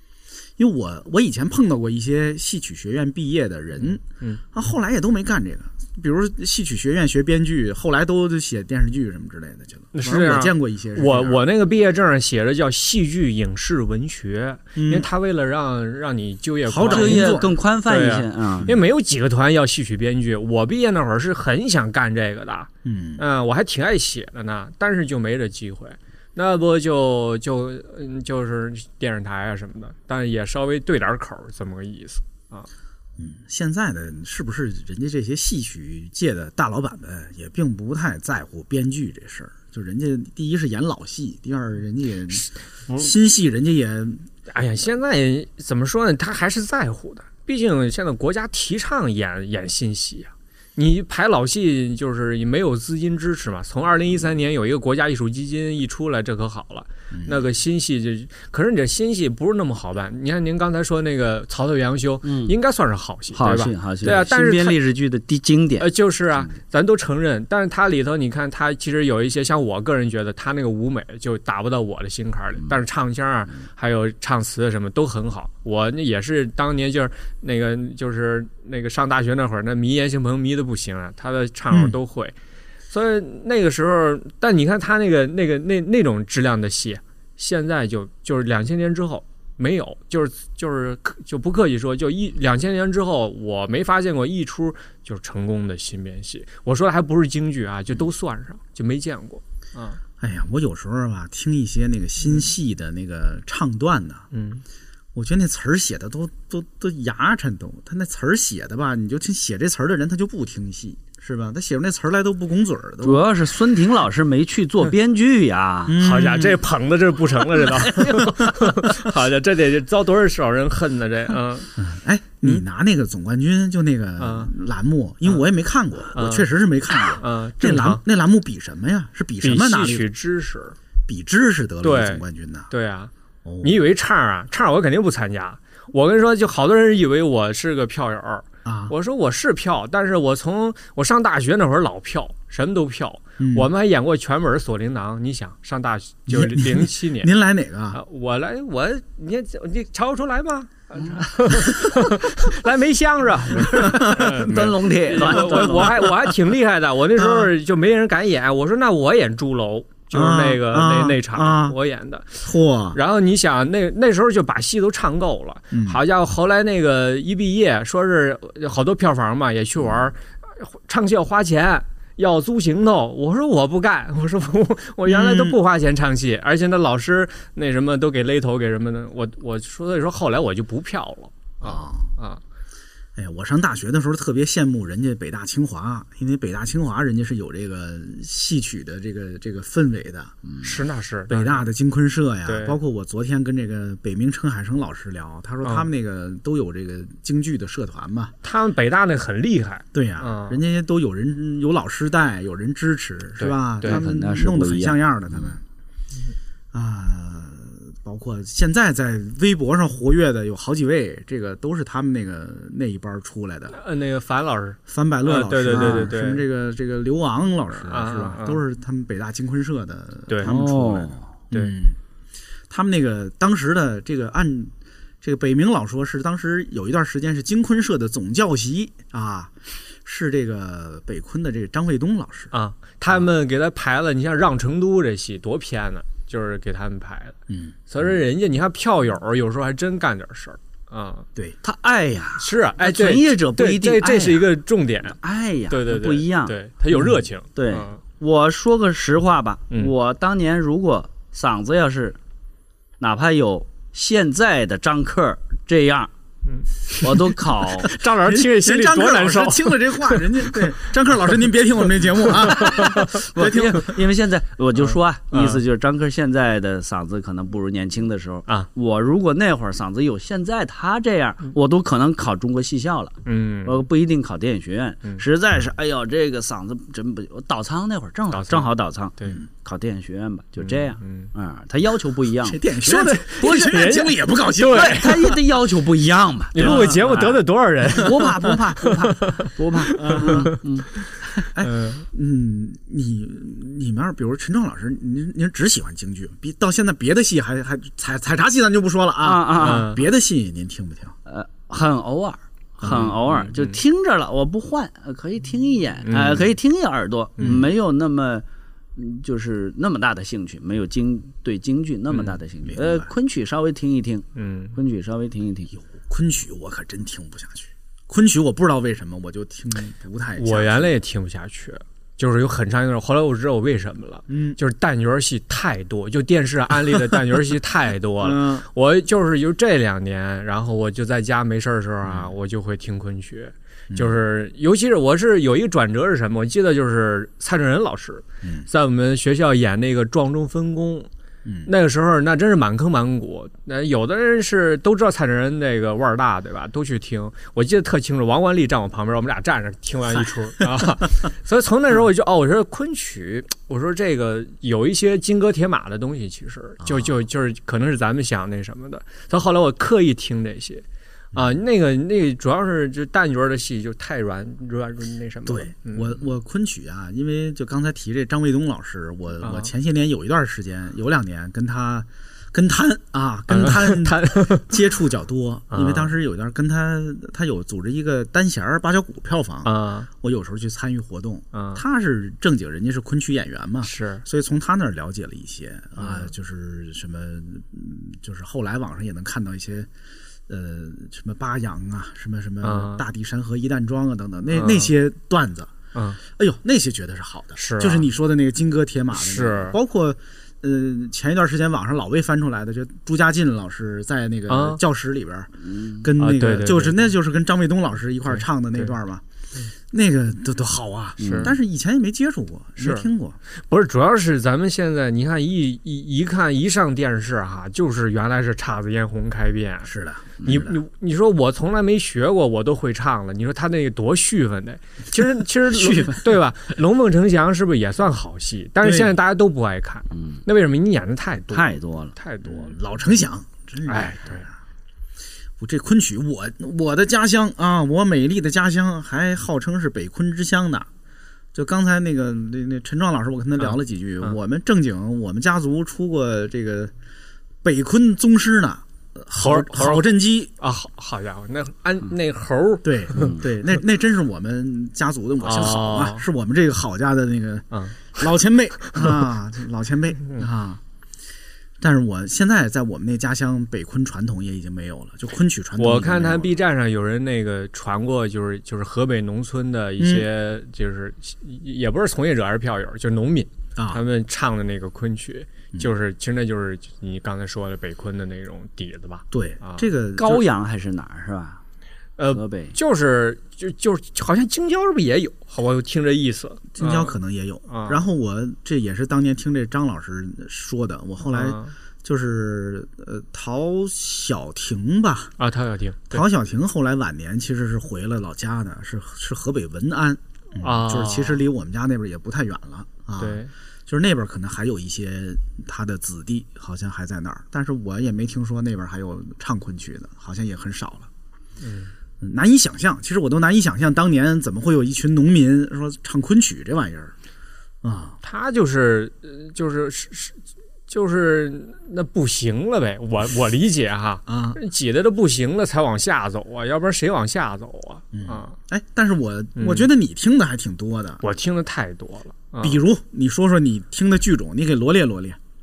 因为我我以前碰到过一些戏曲学院毕业的人，嗯，啊，后来也都没干这个。比如戏曲学院学编剧，后来都写电视剧什么之类的去了。是反正啊我见过一些是这我样的，我那个毕业证上写着叫戏剧影视文学，因为嗯他为了让让你就业好宽找这裕工业作更宽泛一些啊因为。没有几个团要戏曲编剧，我毕业那会儿是很想干这个的，嗯，嗯，我还挺爱写的呢，但是就没这机会。那不就就嗯，就是电视台啊什么的，但也稍微对点口儿，这么个意思。现在的是不是人家这些戏曲界的大老板们也并不太在乎编剧这事儿？就人家第一是演老戏，第二人家新戏人家也哎呀，现在怎么说呢？他还是在乎的，毕竟现在国家提倡演演新戏啊。你排老戏就是没有资金支持嘛。从二零一嗯三年有一个国家艺术基金一出来，这可好了，那个新戏就，可是你这新戏不是那么好办。你看您刚才说那个《曹操与杨修》，应该算是好戏，嗯好对戏，吧？好戏，对啊但新是编他历史剧的第经典呃，，就是啊，咱都承认，但是它里头，你看它其实有一些，像我个人觉得它那个舞美就打不到我的心坎儿里，但是唱腔啊，还有唱词啊什么都很好。我那也是当年就是那个就是那个上大学那会儿，那迷严兴鹏迷的不行啊，他的唱嗯都会。所以那个时候，但你看他那个那个那那种质量的戏，现在就就是两千年之后没有，就是就是刻就不客气说，就一两千年之后，我没发现过一出就是成功的新编戏。我说的还不是京剧啊，就都算上，就没见过。哎呀，我有时候吧听一些那个新戏的那个唱段呢、嗯，我觉得那词儿写的都都都牙碜都，他那词儿写的吧，你就听写这词儿的人他就不听戏是吧？他写出那词儿来都不拱嘴儿主都。要是孙婷老师没去做编剧呀，好家伙，这捧的这不成了，这 都。好家伙，这得遭多少人恨呢？这嗯哎，你拿那个总冠军就那个嗯栏目，因为我也没看过，嗯我确实是没看过。嗯，那正栏常。那栏目比什么呀？是比什比么拿戏了一曲知识，比知识得了一对个总冠军呐？对啊，哦你以为唱啊？唱我肯定不参加。我跟你说，就好多人以为我是个票友儿，啊，我说我是票，但是我从我上大学那会儿老票，什么都票。嗯我们还演过全本《锁麟囊》，你想上大学就是您零七年您来哪个啊？啊，我来我你你瞧得出来吗？ 来梅香 是吧？端笼屉，端我端我笼我还我还挺厉害的，我那时啊候就没人敢演。我说那我演朱楼，就是那个、啊那啊那场、啊我演的。嚯，然后你想，那那时候就把戏都唱够了。嗯好家伙，后来那个一毕业，说是好多票房嘛，也去玩儿，唱戏要花钱。要租行头，我说我不干，我说我我原来嗯都不花钱唱戏，而且那老师那什么都给勒头给什么的，我我说所以说后来我就不票了哦啊啊，哎呀，我上大学的时候特别羡慕人家北大清华，因为北大清华人家是有这个戏曲的这个这个氛围的，是那是北大的京昆社呀对，包括我昨天跟这个北明陈海生老师聊，他说嗯他们那个都有这个京剧的社团嘛，他们北大那很厉害，对呀、嗯人家都有人有老师带，有人支持，是吧？对他们肯定是弄得不很一样像样的，他们嗯啊，包括现在在微博上活跃的有好几位，这个都是他们那个那一班出来的，呃，那个樊老师，樊百乐啊老师、对对对对对什么这个这个刘昂老师、啊是吧啊？都是他们北大京昆社的，对他们出来的。对嗯他们那个当时的这个按这个北明老说是当时有一段时间是京昆社的总教习啊，是这个北昆的这个张卫东老师。啊，他们给他排了，你像《让成都》这戏多偏呢，就是给他们排的。嗯，所以说人家你看票友儿有时候还真干点事儿啊、对，他爱呀，是啊，哎，那对，从业者不对一定这爱这是呀一个重点，爱哎呀，对对那对，不一样。对他有热情，对嗯我说个实话吧，嗯我当年如果嗓子要是哪怕有现在的张克这样，嗯 我都考 张老师听着心人里张多克老难师受。听了这 话，人家对张克老师，您别听我们这节目啊，别我听因为因为现在我就说啊，嗯意思就是张克现在的嗓子可能不如年轻的时候啊。我如果那会儿嗓子有现在他这样，我都可能考中国戏校了，嗯，我不一定考电影学院。嗯实在是，哎呦，这个嗓子真不行。我倒仓那会儿正倒好仓正好倒仓，嗯对，考电影学院吧，就这样。嗯，嗯，他要求不一样这，电影说的不是人家节目也不高兴，他他也得要求不一样嘛。你对吧录个节目得罪多少人？不怕不怕不怕不怕，嗯嗯，嗯，你你们要是比如陈正老师，您您只喜欢京剧，比到现在别的戏还还采采茶戏咱就不说了啊啊，啊啊，嗯别的戏您听不听？呃，很偶尔，很偶尔，就听着了，我不换，呃可以听一眼，呃，可以听一耳朵，没有那么。嗯就是那么大的兴趣，没有京对京剧那么大的兴趣。明白呃，昆曲稍微听一听，嗯，昆曲稍微听一听。昆曲我可真听不下去，昆曲我不知道为什么我就听不太下去。我原来也听不下去，就是有很长一段，后来我知道我为什么了，嗯就是旦角戏太多，就电视安利的旦角戏太多了。嗯我就是就这两年，然后我就在家没事儿的时候啊，嗯我就会听昆曲，就是尤其是我是有一个转折是什么？我记得就是蔡正仁老师嗯在我们学校演那个《壮中分工》。嗯那个时候那真是满坑满谷，那有的人是都知道蔡正仁那个腕儿大，对吧？都去听。我记得特清楚，王冠丽站我旁边，我们俩站着听完一 出啊。所以从那时候我就哦，我说昆曲，我说这个有一些金戈铁马的东西，其啊实就就就是可能是咱们想那什么的。到后来我刻意听这些。啊，嗯那个那个主要是就旦角的戏就太软软那什么了。对嗯我我昆曲啊，因为就刚才提这张卫东老师，我啊我前些年有一段时间，有两年跟他跟摊啊跟 摊他接触较多，嗯 啊因为当时有一段跟他他有组织一个单弦儿八角鼓票房，啊我有时候去参与活动，啊他是正经人家是昆曲演员嘛，是所以从他那儿了解了一些啊，嗯就是什么，嗯就是后来网上也能看到一些，呃，什么巴扬啊，什么什么啊大地山河一担庄啊等等，那啊那些段子，嗯哎呦，那些觉得是好的，是啊就是你说的那个金戈铁马的那个，是包括。呃，前一段时间网上老被翻出来的，就朱家进老师在那个啊教室里边儿，跟那啊对个对就是对那就是跟张卫东老师一块儿对唱的那对嗯段嘛，那个都都好啊，是但是以前也没接触过，没是听过，不是，主要是咱们现在你看一一一看一上电视哈、就是原来是叉子嫣红开遍，是的，你是的你你说我从来没学过，我都会唱了。你说他那个多絮分的，其实其实絮龙对吧？龙凤呈祥是不是也算好戏？但是对现在大家都不爱看，嗯，那为什么你演的太多太多了。太多了？老成想，真是哎，对，我这昆曲，我我的家乡啊，我美丽的家乡，还号称是北昆之乡呢。就刚才那个那那陈壮老师，我跟他聊了几句，嗯嗯我们正经，我们家族出过这个北昆宗师呢，呃郝猴郝振基。啊，好好家伙，那安那猴儿对嗯对，那那真是我们家族的，我姓郝啊，哦是我们这个郝家的那个嗯老前辈啊，老前辈啊。但是我现在在我们那家乡，北昆传统也已经没有了，就昆曲传统已经没有了。我看他 B 站上有人那个传过，就是就是河北农村的一些，就是也不是从业者还是票友，就是农民，他啊，嗯们唱的那个昆曲，就是其实那就是你刚才说的北昆的那种底子吧？对啊这个高阳还是哪儿是吧？呃，河北就是就就是好像京郊是不是也有？好，我听这意思，京郊可能也有。啊然后我这也是当年听这张老师说的，我后来啊就是呃陶小婷吧，啊，陶小婷对陶小婷后来晚年其实是回了老家的，是是河北文安，嗯啊就是其实离我们家那边也不太远了啊。对，就是那边可能还有一些他的子弟，好像还在那儿，但是我也没听说那边还有唱昆曲的，好像也很少了。嗯，难以想象，其实我都难以想象当年怎么会有一群农民说唱昆曲这玩意儿啊！他就是呃就是是是就是那不行了呗，我 我理解哈。啊，挤得都不行了，才往下走啊，要不然谁往下走啊？啊，哎，但是我、嗯我觉得你听的还挺多的，我听的太多了。啊比如你说说你听的剧种，你给罗列罗列。